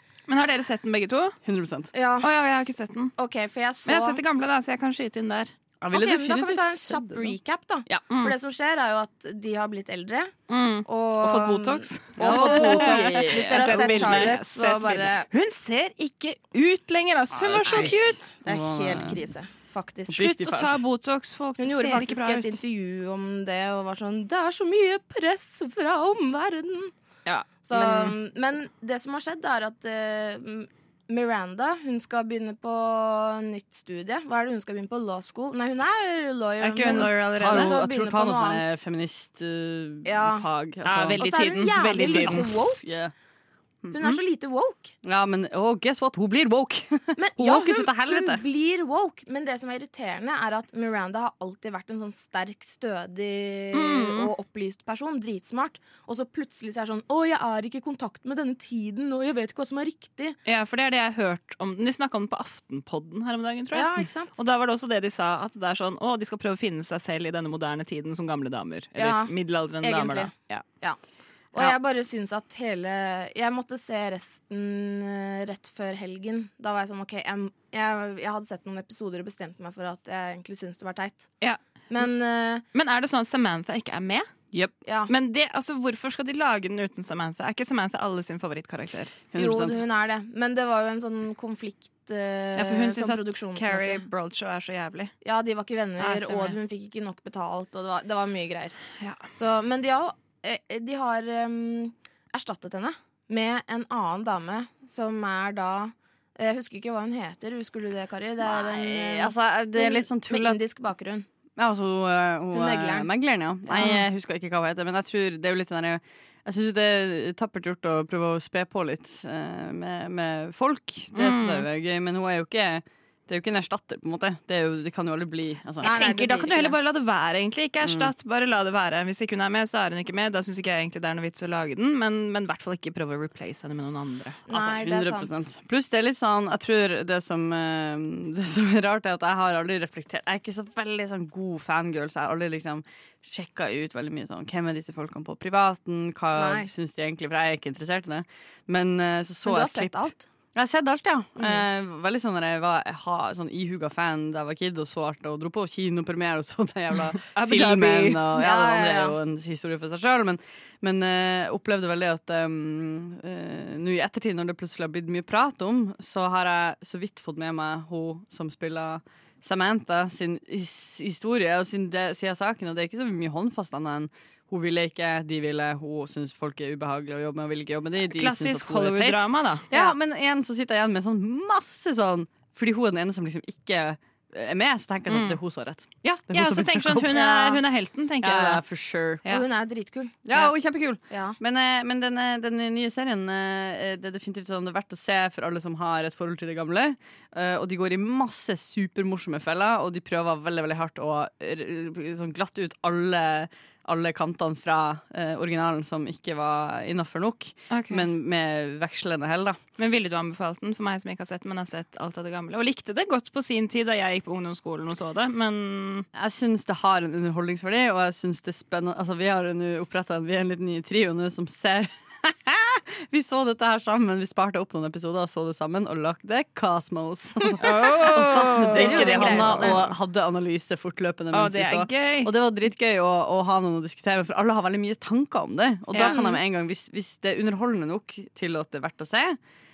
Men har dere sett den begge to? Å 100 Ja, ja, jeg har ikke sett den. OK, for jeg så Men jeg har sett det gamle, da, så jeg kan skyte inn der. Ok, men Da kan vi ta en kjapp recap, da. Ja. For det som skjer, er jo at de har blitt eldre. Mm. Og, Og fått Botox. Og fått botox. yeah. Hvis Jeg dere har har sett sett bildene. Jeg har Charlotte, så sett bare bildene. Hun ser ikke ut lenger, ass. Hun var så cute! Det er helt krise, faktisk. Oppriktig Slutt å fælt. ta Botox, folk. Hun Det gjorde ser ikke faktisk bra et ut. intervju om det og var sånn Det er så mye press fra omverdenen. Ja, så, men, det som har skjedd, er at eh, Miranda hun skal begynne på nytt studie. Hva er det hun skal begynne på? Law school? Nei, hun er lawyer. Er ikke hun men- lawyer Ta allerede? Hallo. noe, skal jeg tror begynne ta på noe noe sånn annet. feministfag. Ja. fag Ja, altså. Og veldig så er hun tiden, jævlig veldig lite tiden. woke. Yeah. Hun er så lite woke. Ja, men oh, guess what? Hun blir woke! Men, ja, Woke er så til hun, helvete. hun blir woke, men det som er irriterende, er at Miranda har alltid vært en sånn sterk, stødig Mm. og opplyst person. Dritsmart. Og så plutselig så er det sånn Å, jeg er ikke i kontakt med denne tiden, og jeg vet ikke hva som er riktig. Ja, for det er det jeg har hørt om den. De snakka om den på Aftenpodden her om dagen, tror jeg. Ja, ikke sant? Og da var det også det de sa, at det er sånn å, de skal prøve å finne seg selv i denne moderne tiden som gamle damer. Eller Ja, middelaldrende damer, da. egentlig. Ja. Og Ja. jeg bare syns at hele Jeg måtte se resten eh, rett før helgen. Da var jeg sånn OK, jeg, jeg, jeg hadde sett noen episoder og bestemte meg for at jeg egentlig syns det var teit. Ja. Men eh, Men er det sånn at Samantha ikke er med? ja. Men det, altså, hvorfor skal de lage den uten Samantha? Er ikke Samantha alle sin favorittkarakter? 100%. Jo, hun er det. Men det var jo en sånn konflikt eh, Ja, for hun syns sånn at produksjonsmessig. Carrie Broadshaw er så jævlig. Ja, de var ikke venner, Nei, stemmer. og hun fikk ikke nok betalt, og det var, det var mye greier. Ja. Så, men de har, eh, de har em, erstattet henne med en annen dame som er da eh, Jeg husker ikke hva hun heter. Husker du det, Kari? Det er en, Nei, eh, altså, det er litt sånn Med tullete. indisk bakgrunn. Ja, altså, hun, eh, hun, Hun eh, megleren. megleren, ja. Nei, jeg husker ikke hva hun heter, men jeg tror det er jo litt sånn der, jeg syns det er tappert gjort å prøve å spe på litt eh, med, med folk. Det Mm. syns jeg er gøy, men hun er jo ikke det er jo ikke en erstatter, på en måte. Det, er jo, det kan jo aldri bli. Altså. Nei, nei, det Tenker, Da blir ikke Mm. kan du heller det. bare la det være, egentlig. Ikke erstatt, bare la det være. Hvis ikke hun er med, så er hun ikke med. Da syns ikke jeg egentlig det er noe vits å lage den, men men i hvert fall ikke prøve å replace henne med noen andre. Altså, Nei, det er sant. 100%. Pluss det er litt sånn Jeg tror det som, eh, det som er rart, er at jeg har aldri reflektert Jeg er ikke så veldig sånn god fangirl, så jeg har aldri liksom sjekka ut veldig mye sånn Hvem er disse folkene på privaten? Hva Nei. syns de egentlig? For jeg er ikke interessert i det. Men eh, så så Men du jeg har et klipp. sett alt. Mhm. Jeg har sett alt, ja. Eh, veldig sånn når jeg var jeg har sånn ihuga fan da jeg var kid og så alt, og dro på kinopremiere og så den jævla Abu Dhabi. filmen. Og, ja, det Ja, andre ja, ja. er jo en historie for seg sjøl, men, men eh, opplevde veldig at em, eh, nå i ettertid, når det plutselig har blitt mye prat om, så har jeg så vidt fått med meg hun som spiller Samantha sin his historie og sin de, side av saken, og det er ikke så mye håndfast annet enn hun ville ikke, de ville, hun syns folk er ubehagelige å jobbe med, og vil ikke jobbe med de. de syns at Klassisk hun er teit. Hollywood-drama, da. Ja, men igjen så sitter jeg igjen med sånn masse sånn Fordi hun er den ene som liksom ikke er med, så tenker jeg sånn, det er hun som har rett. Ja, er hun jeg som også blir tenker sånn, fucka hun opp. er, hun er helten, tenker jeg da. for sure. Ja. Og hun er jo dritkul. Ja, hun er kjempekul. Ja. Men, eh, men den, eh, den nye serien eh, det er definitivt sånn det er verdt å se for alle som har et forhold til det gamle. Eh, Og de går i masse supermorsomme feller, og de prøver veldig veldig hardt å eh, sånn glatte ut alle, alle kantene fra eh, originalen som ikke var innafor nok, Ok. Men, men med vekslende hell, da. ville du anbefalt den for meg som ikke har sett den, men har sett alt av det gamle? Og likte det godt på sin tid da jeg gikk på ungdomsskolen og så det, men Jeg syns det har en underholdningsverdi, og jeg synes det er spennende Altså, vi har jo nå oppretta en, vi er en liten ny trio nå som ser Vi så dette her sammen. Vi sparte opp noen episoder og så det sammen, og lagde Cosmos. og satt med drikker i Det er jo hånda greit, det. og hadde analyse fortløpende. Å, mens vi det er så. gøy! Og det var dritgøy å, å ha noen å diskutere med, for alle har veldig mye tanker om det. Og da Ja. kan de med en gang, hvis, hvis det er underholdende nok til at det er verdt å se,